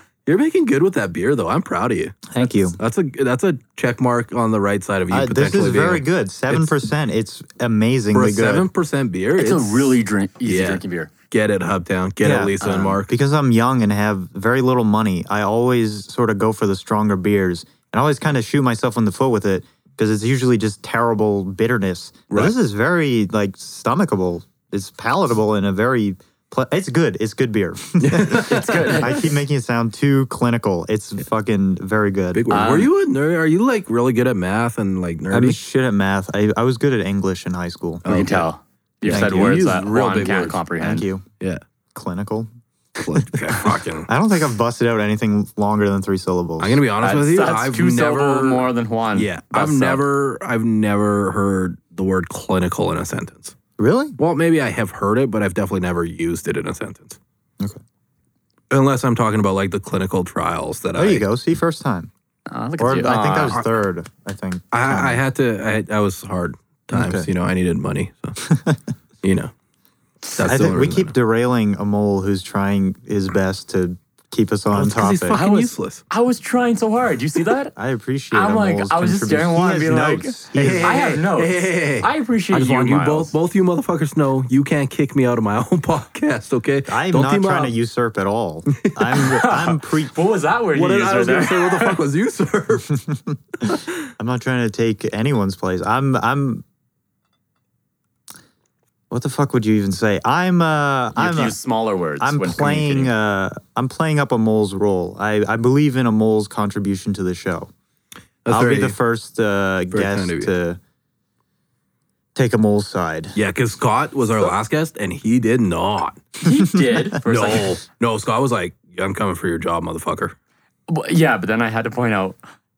You're making good with that beer, though. I'm proud of you. Thank you. That's a that's a check mark on the right side of you. Uh, this potentially is being very a- good. Seven percent. It's amazingly for a good. seven percent beer. It's, a really drink, easy Yeah. drinking beer. get it Hubtown, get Yeah, um, uh, it Lisa and Mark. Because I'm young and have very little money, I always sort of go for the stronger beers and I always kind of shoot myself in the foot with it because it's usually just terrible bitterness. But Right. this is very like stomachable. It's palatable in a very ple- it's good. It's good beer. It's good. I keep making it sound too clinical. It's fucking very good. Big one. Um, Were you a nerd? Are you like really good at math and like nerdy? I'm shit at math. I, I was good at English in high school. Oh, we can tell. You've Thank said you. You words used that real Juan big can't words. comprehend. Thank you. yeah. Clinical. Okay, fucking. I don't think I've busted out anything longer than three syllables. I'm gonna be honest That's, with you. that's I've two never syllable more than Juan. Yeah, That's I've so- never I've never heard the word clinical in a sentence. really? Well, maybe I have heard it, but I've definitely never used it in a sentence. Okay. Unless I'm talking about like the clinical trials that There I you go. See, first time. Ah, look at Or I you. think that was Ah. third. I think. I, I had to. I, had- I was hard times. Okay. You know, I needed money. So, you know, that's I the think only we reason keep derailing a mole who's trying his best to keep us I know. on It's 'cause topic. He's fucking I was- useless. I was trying so hard. You see that? I appreciate. I'm a like- mole's I was just contribution. staring at one and He being has like, notes. hey, He has- I have notes. I appreciate I just you, want you both, Miles. both you motherfuckers, know you can't kick me out of my own podcast. Okay, I'm Don't not team trying up. to usurp at all. I'm I'm pre. What was that word What you did, used I right was there? gonna say, what the fuck was you, sir? I'm not trying to take anyone's place. I'm I'm what the fuck would you even say? I'm uh You have I'm to a- use smaller words. I'm when playing communicating. uh I'm playing up a mole's role. I, I believe in a mole's contribution to the show. That's I'll very- be the first uh, guest kind of you. to take a mole's side. Yeah, because Scott was our last guest and he did not. he did. For uh, a No, second. no, Scott was like, I'm coming for your job, motherfucker. Well, yeah, but then I had to point out.